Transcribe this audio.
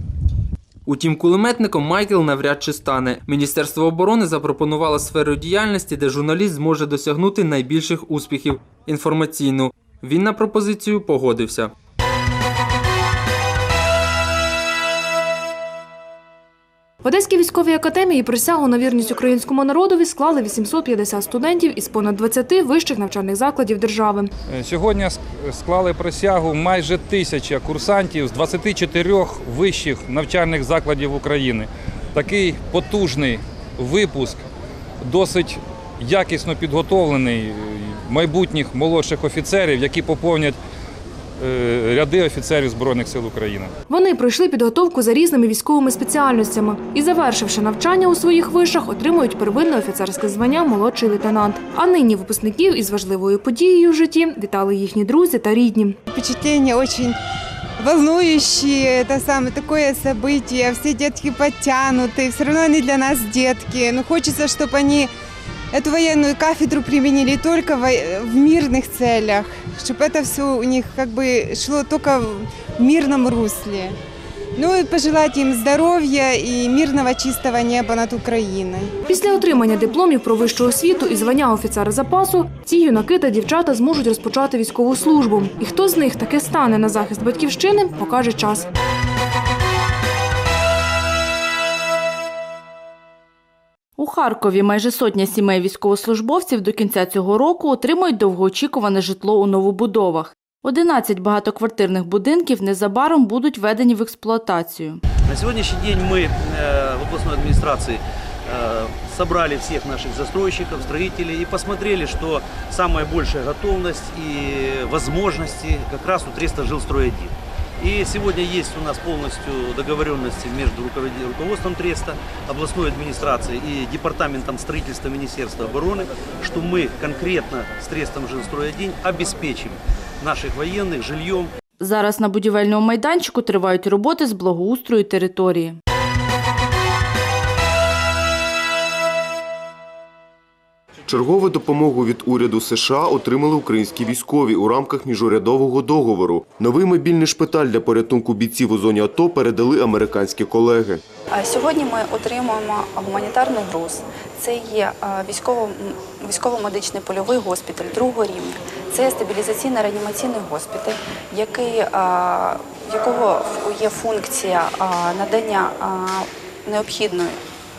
Утім, кулеметником Майкл навряд чи стане. Міністерство оборони запропонувало сферу діяльності, де журналіст зможе досягнути найбільших успіхів інформаційну. Він на пропозицію погодився. В Одеській військовій академії присягу на вірність українському народові склали 850 студентів із понад 20 вищих навчальних закладів держави. Сьогодні склали присягу майже тисяча курсантів з 24 вищих навчальних закладів України. Такий потужний випуск, досить якісно підготовлений е, майбутніх молодших офіцерів, які поповнять е, Е, ряди офіцерів збройних сил України. Вони пройшли підготовку за різними військовими спеціальностями і, завершивши навчання у своїх вишах, отримують первинне офіцерське звання Молодший лейтенант. А нині випускників із важливою подією в житті вітали їхні друзі та рідні. Впечатлення дуже волнуючі это самое такое событие. Всі детки подтянуты, все равно они для нас детки. Но хочется, чтобы они Эту военную кафедру применили только э, в мирных целях, чтобы это все у них как бы шло только в мирном русле. Ну і пожелати їм здоров'я і мирного чистого неба над Україною. Після отримання дипломів про вищу освіту і звання офіцера запасу ці юнаки та дівчата зможуть розпочати військову службу. І хто з них таке стане на захист батьківщини, покаже час. Харкові майже сотня сімей військовослужбовців до кінця цього року отримують довгоочікуване житло у новобудовах. 11 багатоквартирних будинків незабаром будуть введені в експлуатацію. На сьогоднішній день ми е, в обласної адміністрації е, собрали всіх наших застройщиків, строїтелів і посмотрели, що самая готовність і можливості якраз у 300 жилстрой 1. И сегодня есть у нас полностью договоренности между руководством Треста, областной администрацией и департаментом строительства Министерства обороны, что мы конкретно с Трестом «Жилстрой-1» обеспечим наших военных жильем. Зараз на будівельному майданчику тривають роботи з благоустрою території. Чергову допомогу від уряду США отримали українські військові у рамках міжурядового договору. Новий мобільний шпиталь для порятунку бійців у зоні АТО передали американські колеги. Сьогодні ми отримуємо гуманітарний груз. Це є військово-військово-медичний польовий госпіталь другого рівня. Це стабілізаційно-реанімаційний госпіталь, який, якого є функція надання необхідної